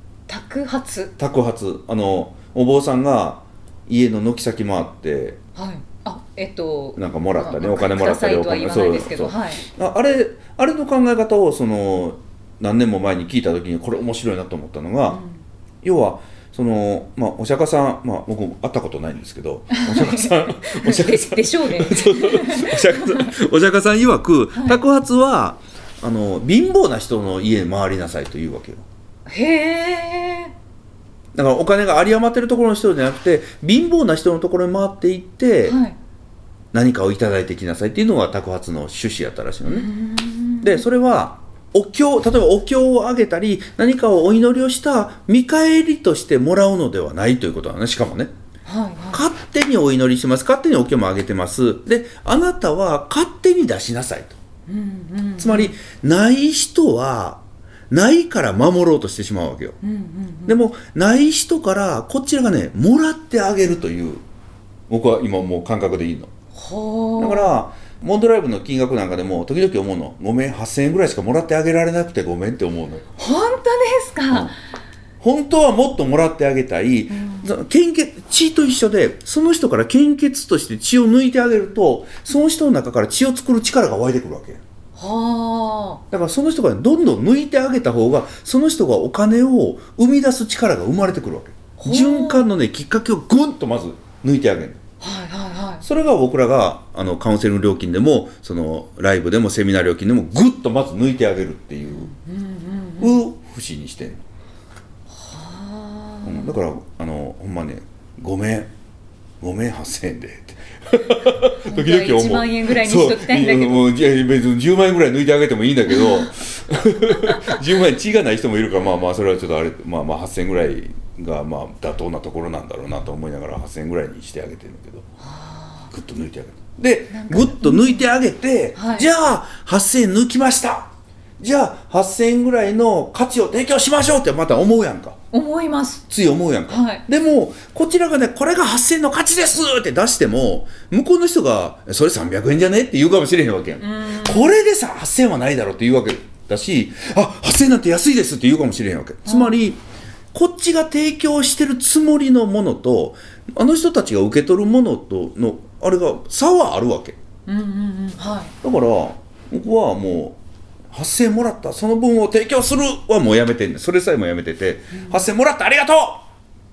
宅発托発あのお坊さんが家の軒先回ってはいあえっとなんかもらったねまあお金もらったりくおださいとは言金わないですけそどうはいああれあれの考え方をその何年も前に聞いた時にこれ面白いなと思ったのが、要はその、まあ、お釈迦さん、まあ、僕会ったことないんですけ どお釈迦さんお釈迦でさんでしょうねそうお釈迦さんお釈迦さん曰くはい托発はあの貧乏な人の家に回りなさいというわけよへえだからお金が有り余ってるところの人じゃなくて貧乏な人のところに回っていって、はい何かをいただいてきなさいっていうのが托発の趣旨やったらしいのね、うーんでそれはお経例えばお経をあげたり何かをお祈りをした見返りとしてもらうのではないということなのねしかもねはいは勝手にお祈りします勝手にお経もあげてますであなたは勝手に出しなさいというんうんつまりない人はないから守ろうとしてしまうわけようんうんでもない人からこちらがねもらってあげるという僕は今もう感覚でいいのほだーからモンドライブの金額なんかでも時々思うのごめん8000円ぐらいしかもらってあげられなくてごめんって思うの本当ですか、うん本当はもっともらってあげたい、献血血と一緒でその人から献血として血を抜いてあげるとその人の中から血を作る力が湧いてくるわけはだからその人がどんどん抜いてあげた方がその人がお金を生み出す力が生まれてくるわけほう循環のねきっかけをぐんとまず抜いてあげるあはいはいはいそれが僕らがあのカウンセリング料金でもそのライブでもセミナー料金でもぐっとまず抜いてあげるっていう、を節にしてんのあうんだからあのほんまねごめんごめん8000円でって 時々思うじゃあ1万円ぐらいにしときたいんだけどそうもういや別に10万円ぐらい抜いてあげてもいいんだ けど10万円血がない人もいるからまあまあそれはちょっとあれまあまあ8000円ぐらいがまあ妥当なところなんだろうなと思いながら8000円ぐらいにしてあげてるんだけどぐっと抜いてあげるでなんかぐっと抜いてあげて、はいじゃあ8000円抜きましたじゃあ8000円ぐらいの価値を提供しましょうってまた思うやんか思いますつい思うやんか、はいでもこちらがねこれが8000円の価値ですって出しても向こうの人がそれ300円じゃねって言うかもしれへんわけやんうんこれでさ8000円はないだろうって言うわけだしあ8000円なんて安いですって言うかもしれへんわけつまりこっちが提供してるつもりのものとあの人たちが受け取るものとのあれが差はあるわけうんうんうんはいだから僕はもう8000円もらったその分を提供するはもうやめてんねんそれさえもやめてて、8000円もらったありがとう